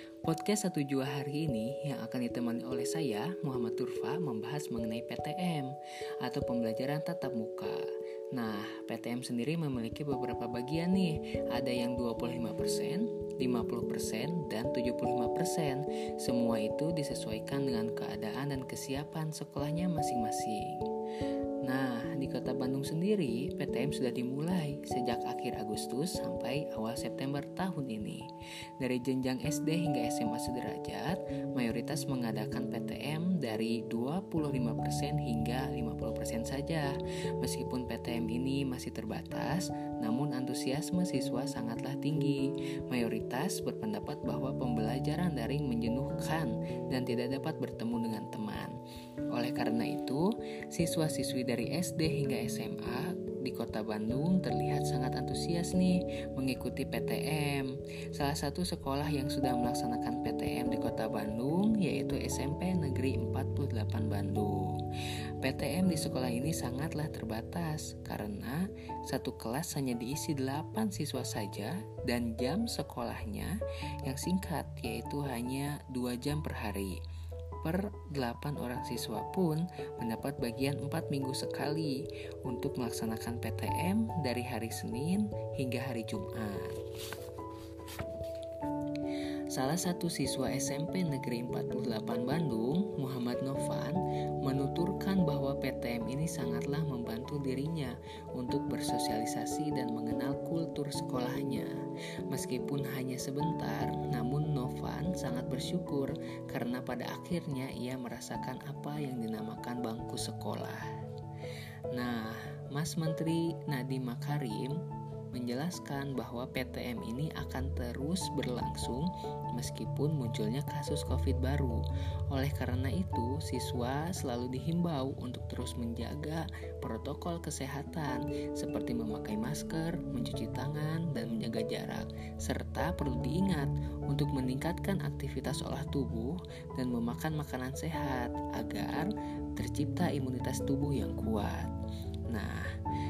Podcast satu jua hari ini yang akan ditemani oleh saya, Muhammad Turfa, membahas mengenai PTM atau pembelajaran tatap muka. Nah, PTM sendiri memiliki beberapa bagian nih. Ada yang 25%, 50%, dan 75%. Semua itu disesuaikan dengan keadaan dan kesiapan sekolahnya masing-masing. Nah, di kota Bandung sendiri, PTM sudah dimulai sejak akhir Agustus sampai awal September tahun ini. Dari jenjang SD hingga SMA sederajat, mayoritas mengadakan PTM dari 25% hingga 50% saja. Meskipun PTM ini masih terbatas, namun antusiasme siswa sangatlah tinggi. Mayoritas berpendapat bahwa pembelajaran daring menjenuhkan dan tidak dapat bertemu dengan teman. Oleh karena itu, siswa-siswi dari SD hingga SMA di kota Bandung terlihat sangat antusias nih mengikuti PTM. Salah satu sekolah yang sudah melaksanakan PTM di kota Bandung yaitu SMP Negeri 48 Bandung. PTM di sekolah ini sangatlah terbatas karena satu kelas hanya diisi 8 siswa saja dan jam sekolahnya yang singkat yaitu hanya 2 jam per hari per 8 orang siswa pun mendapat bagian 4 minggu sekali untuk melaksanakan PTM dari hari Senin hingga hari Jumat. Salah satu siswa SMP Negeri 48 Bandung, Muhammad Novan, menuturkan bahwa PTM ini sangatlah membantu dirinya untuk bersosialisasi dan mengenal kultur sekolahnya. Meskipun hanya sebentar, namun Novan sangat bersyukur karena pada akhirnya ia merasakan apa yang dinamakan bangku sekolah. Nah, Mas Menteri Nadiem Makarim menjelaskan bahwa PTM ini akan terus berlangsung meskipun munculnya kasus COVID baru. Oleh karena itu, siswa selalu dihimbau untuk terus menjaga protokol kesehatan seperti memakai masker, mencuci tangan, dan menjaga jarak. Serta perlu diingat untuk meningkatkan aktivitas olah tubuh dan memakan makanan sehat agar tercipta imunitas tubuh yang kuat. Nah,